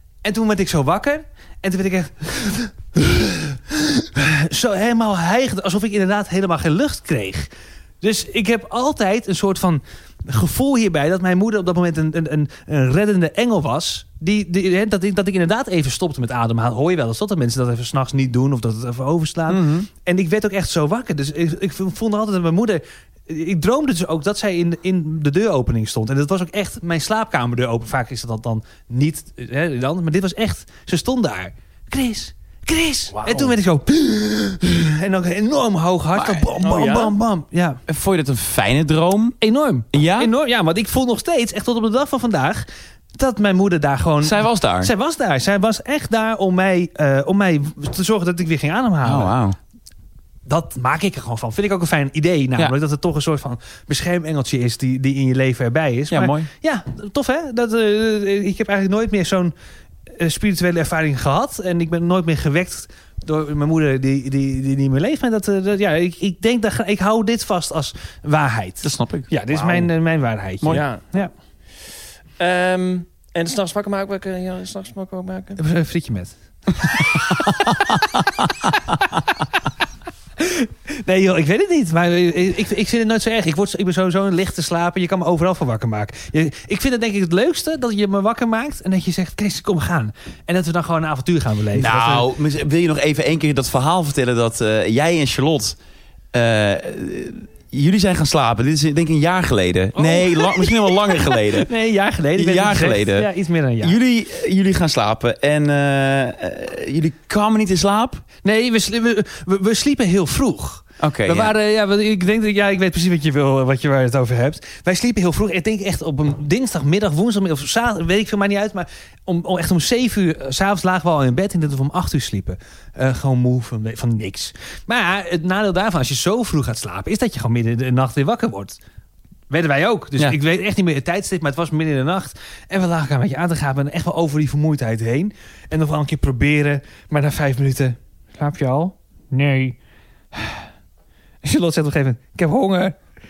En toen werd ik zo wakker. En toen werd ik echt... zo helemaal hijgend. Alsof ik inderdaad helemaal geen lucht kreeg. Dus ik heb altijd een soort van gevoel hierbij... dat mijn moeder op dat moment een, een, een, een reddende engel was. Die, die, hè, dat, ik, dat ik inderdaad even stopte met ademhalen. Hoor je wel eens dat, dat mensen dat even s'nachts niet doen... of dat het even overslaan. En ik werd ook echt zo wakker. Dus ik, ik vond altijd dat mijn moeder... Ik droomde dus ook dat zij in, in de deuropening stond. En dat was ook echt mijn slaapkamerdeur open. Vaak is dat dan niet. Hè, dan, maar dit was echt... Ze stond daar. Chris, Chris. En toen werd ik zo... En dan enorm hoog hart. Maar- bam, bam, oh ja? bam, bam. Ja. En Vond je dat een fijne droom? Enorm. Ja? Enorm. Ja, want ik voel nog steeds, echt tot op de dag van vandaag... dat mijn moeder daar gewoon... Zij was daar. Zij was daar. Zij was echt daar om mij, eh, om mij te zorgen dat ik weer ging ademhalen Oh, wauw. dat maak ik er gewoon van. Vind ik ook een fijn idee. Namelijk Ja. dat het toch een soort van beschermengeltje is die, die in je leven erbij is. Ja, Maar mooi. Ja, tof hè? Dat, eh, ik heb eigenlijk nooit meer zo'n eh, spirituele ervaring gehad. En ik ben nooit meer gewekt door mijn moeder die, die, die niet meer leeft. Maar dat, eh, dat, ja, ik, ik denk dat ik hou dit vast als waarheid. Dat snap ik. ja, dit is Wauw. mijn, eh, mijn waarheid. Mooi. Ja. Ja. ja. Ehm, en s'nachts wakker maken. wakker- Ja, s'nachts wakker maken. Even een frietje met. nee joh, ik weet het niet. Maar eh, ik, ik vind het nooit zo erg. Ik, word, zo- ik ben sowieso een lichte slaper. Je kan me overal van wakker maken. Je- ik vind het denk ik het leukste dat je me wakker maakt. En dat je zegt, Chris, kom we gaan. En dat we dan gewoon een avontuur gaan beleven. Dat Nou, mis- wil je nog even één keer dat verhaal vertellen dat eh, jij en Charlotte... eh, eh, jullie zijn gaan slapen. Dit is denk ik een jaar geleden. Nee, lang- misschien wel langer geleden. we- nee, een jaar geleden. ik Een weet jaar het niet geleden. Ja, iets meer dan een jaar. Jullie, eh, jullie gaan slapen en eh, eh, jullie kwamen niet in slaap. Nee, we, sli- we, we, we sliepen heel vroeg. Oké. ja. we waren, ja, want ik denk dat, ja, ik weet precies wat je wil, wat je waar je het over hebt. Wij sliepen heel vroeg. Ik denk echt op een dinsdagmiddag, woensdagmiddag of zaterdag, weet ik veel maar niet uit. Maar om, om echt om 7 uur, eh, s'avonds lagen we al in bed. En dat we om 8 uur sliepen. Eh, gewoon moe van, van niks. Maar het nadeel daarvan, als je zo vroeg gaat slapen, is dat je gewoon midden in de nacht weer wakker wordt. Werden wij ook. Dus Ja. ik weet echt niet meer het tijdstip, maar het was midden in de nacht. En we lagen elkaar een beetje aan te gaan. En echt wel over die vermoeidheid heen. En nog wel een keer proberen. Maar na vijf minuten... Slaap je al? Nee. Charlotte zegt op een gegeven moment... Ik heb honger.